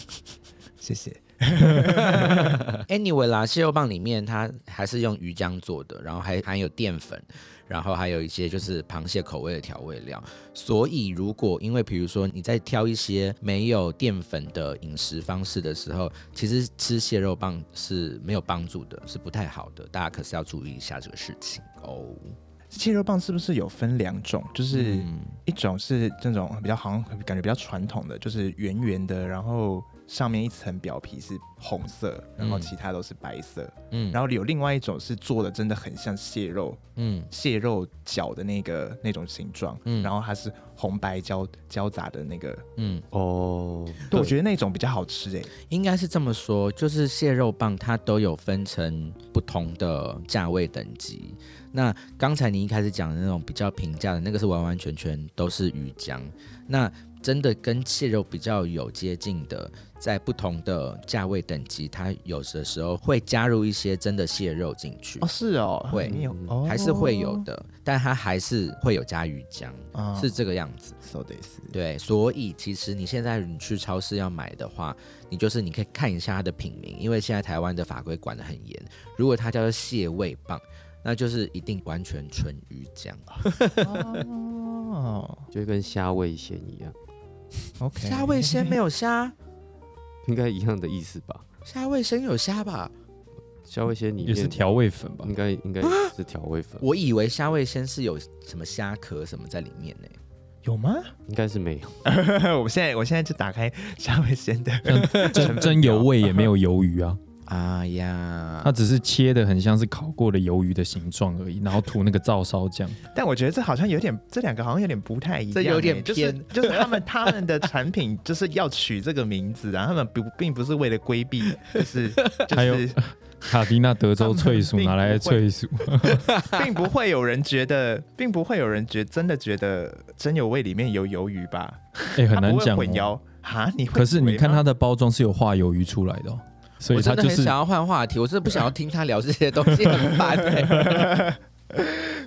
谢谢。 Anyway 啦，蟹肉棒里面它还是用鱼浆做的，然后还含有淀粉，然后还有一些就是螃蟹口味的调味料。所以如果因为比如说你在挑一些没有淀粉的饮食方式的时候，其实吃蟹肉棒是没有帮助的，是不太好的。大家可是要注意一下这个事情哦。蟹肉棒是不是有分两种？就是嗯一种是这种比较好像感觉比较传统的，就是圆圆的，然后上面一层表皮是红色，然后嗯其他都是白色。嗯然后有另外一种是做的真的很像蟹肉，嗯蟹肉饺的那个那种形状，嗯然后它是红白交交杂的那个。嗯，哦，对，我觉得那种比较好吃欸诶、应该是这么说，就是蟹肉棒它都有分成不同的价位等级。那刚才你一开始讲的那种比较平价的那个是完完全全都是鱼浆，那真的跟蟹肉比较有接近的，在不同的价位等级，它有的时候会加入一些真的蟹肉进去哦，，是哦，会你有嗯哦，还是会有的，但它还是会有加鱼浆，啊是这个样子。 so this。对，所以其实你现在你去超市要买的话，你就是你可以看一下它的品名，因为现在台湾的法规管得很严。如果它叫做蟹味棒，那就是一定完全纯鱼浆。哦就跟虾味鲜一样， ，OK，虾味鲜没有虾，应该一样的意思吧？虾味鲜有虾吧？虾味鲜里也面是，调味粉吧应？该应该是调味粉，我以为虾味鲜是有什么虾壳什么在里面呢、有吗？应该是没有。 我现在我现在就打开虾味鲜的 成真分真油表味也没 有鱿鱼啊，哎呀它，只是切的很像是烤过的鱿鱼的形状而已，然后涂那个照烧酱。但我觉得这好像有点，这两个好像有点不太一样欸，这有点偏就是、就是他们他们的产品就是要取这个名字啊，他们不并不是为了规避， 就是就还有是卡迪娜德州脆薯拿来脆薯，并不会有人觉得， 并不会有人觉真的觉得真有味里面有鱿鱼吧，哎、他很难不会讲、混哦。淆，哈，你会可是你鬼看吗它的包装是有画鱿鱼出来的、哦，所以我它真的就很是想要换话题，我真的不想要听他聊这些东西，很烦、欸